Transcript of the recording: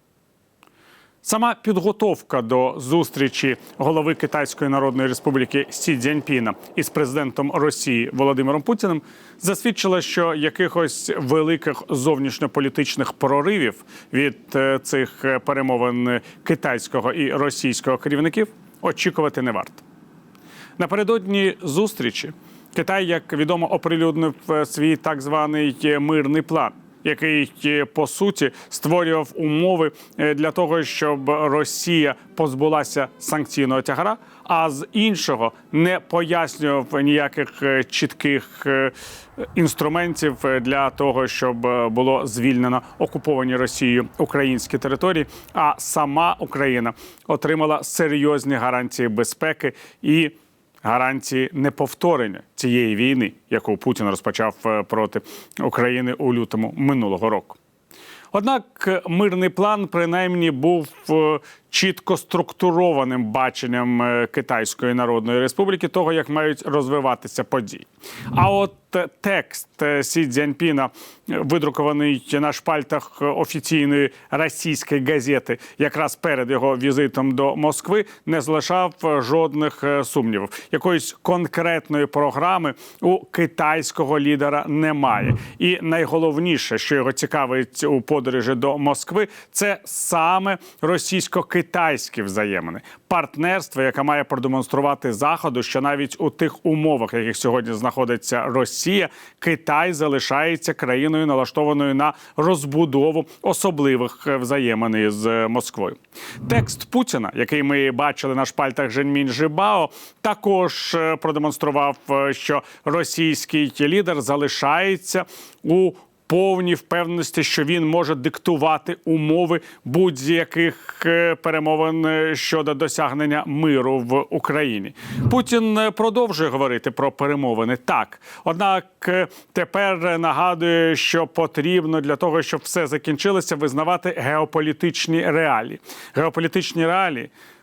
Сама підготовка до зустрічі голови Китайської Народної Республіки Сі Цзяньпіна із президентом Росії Володимиром Путіним засвідчила, що якихось великих зовнішньополітичних проривів від е, цих е, перемовин китайського і російського керівників очікувати не варто. Напередодні зустрічі Китай, як відомо, оприлюднив е, свій так званий мирний план, який е, по суті створював умови е, для того, щоб Росія позбулася санкційного тягара, а з іншого не пояснював ніяких е, чітких інструментів для того, щоб було звільнено окуповані Росією українські території. А сама Україна отримала серйозні гарантії безпеки і гарантії неповторення цієї війни, яку Путін розпочав е, проти України у лютому минулого року. Однак е, мирний план принаймні був е, чітко структурованим баченням е, Китайської Народної Республіки того, як мають розвиватися події. А от е, текст е, Сі Цзяньпіна, видрукований на шпальтах офіційної російської газети, якраз перед його візитом до Москви, не залишав жодних сумнівів. Якоїсь конкретної програми у китайського лідера немає. І найголовніше, що його цікавить у подорожі до Москви, це саме російсько-китайські взаємини, партнерство, яке має продемонструвати заходу, що навіть у тих умовах, в яких сьогодні знаходиться Росія, Китай залишається країною, налаштованою на розбудову особливих е, взаємин з е, Москвою. Текст Путіна, який ми бачили на шпальтах Женьмінь Жибао, також е, продемонстрував, що російський лідер залишається у повній впевненості, що він може диктувати умови будь-яких е, перемовин е, щодо досягнення миру в Україні. Путін е, продовжує говорити про перемовини так. Однак тепер нагадує, що потрібно для того, щоб все закінчилося, визнавати геополітичні реалії. Геополітичні реалії.